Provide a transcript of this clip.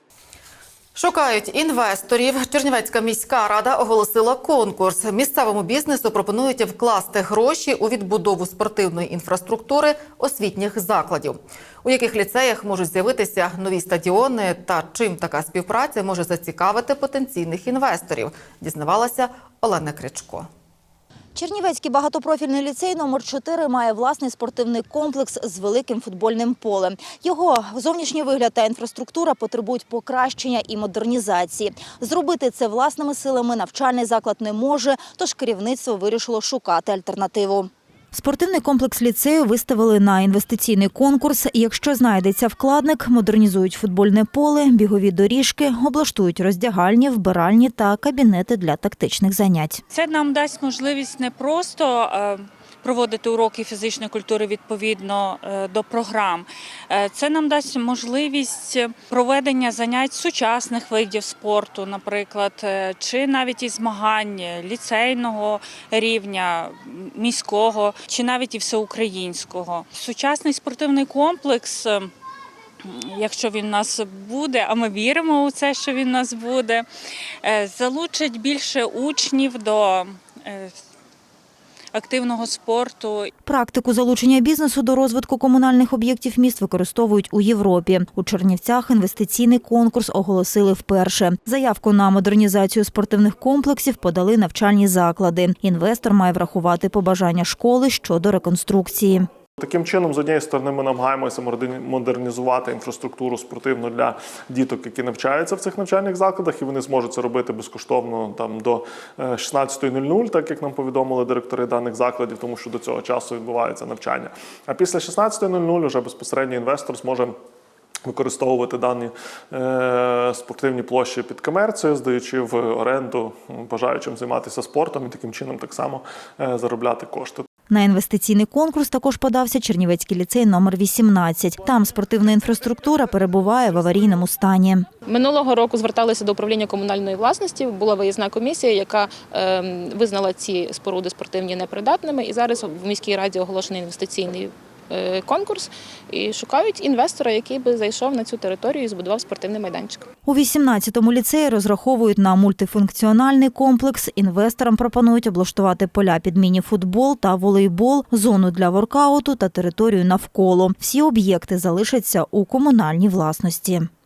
Шукають інвесторів. Чернівецька міська рада оголосила конкурс. Місцевому бізнесу пропонують вкласти гроші у відбудову спортивної інфраструктури освітніх закладів. У яких ліцеях можуть з'явитися нові стадіони та чим така співпраця може зацікавити потенційних інвесторів, дізнавалася Олена Кричко. Чернівецький багатопрофільний ліцей номер 4 має власний спортивний комплекс з великим футбольним полем. Його зовнішній вигляд та інфраструктура потребують покращення і модернізації. Зробити це власними силами навчальний заклад не може, тож керівництво вирішило шукати альтернативу. Спортивний комплекс ліцею виставили на інвестиційний конкурс. Якщо знайдеться вкладник, модернізують футбольне поле, бігові доріжки, облаштують роздягальні, вбиральні та кабінети для тактичних занять. Це нам дасть можливість не просто е, проводити уроки фізичної культури відповідно е, до програм. Е, Це нам дасть можливість проведення занять сучасних видів спорту, наприклад, е, чи навіть і змагань ліцейного рівня, міського, чи навіть і всеукраїнського. Сучасний спортивний комплекс. Якщо він у нас буде, а ми віримо у це, що він у нас буде, залучить більше учнів до активного спорту. Практику залучення бізнесу до розвитку комунальних об'єктів міст використовують у Європі. У Чернівцях інвестиційний конкурс оголосили вперше. Заявку на модернізацію спортивних комплексів подали навчальні заклади. Інвестор має врахувати побажання школи щодо реконструкції. Таким чином, з однієї сторони, ми намагаємося модерні- модернізувати інфраструктуру спортивну для діток, які навчаються в цих навчальних закладах, і вони зможуть це робити безкоштовно там до е, 16.00, так як нам повідомили директори даних закладів, тому що до цього часу відбувається навчання. А після 16.00 вже безпосередньо інвестор зможе. Використовувати дані е, спортивні площі під комерцію, здаючи в оренду бажаючим займатися спортом і таким чином так само е, заробляти кошти. На інвестиційний конкурс також подався Чернівецький ліцей номер 18. Там спортивна інфраструктура перебуває в аварійному стані. Минулого року зверталися до управління комунальної власності. Була виїзна комісія, яка ем, визнала ці споруди спортивні непридатними. І зараз в міській раді оголошений інвестиційний конкурс і шукають інвестора, який би зайшов на цю територію і збудував спортивний майданчик. У 18-му ліцеї розраховують на мультифункціональний комплекс. Інвесторам пропонують облаштувати поля під міні-футбол та волейбол, зону для воркауту та територію навколо. Всі об'єкти залишаться у комунальній власності.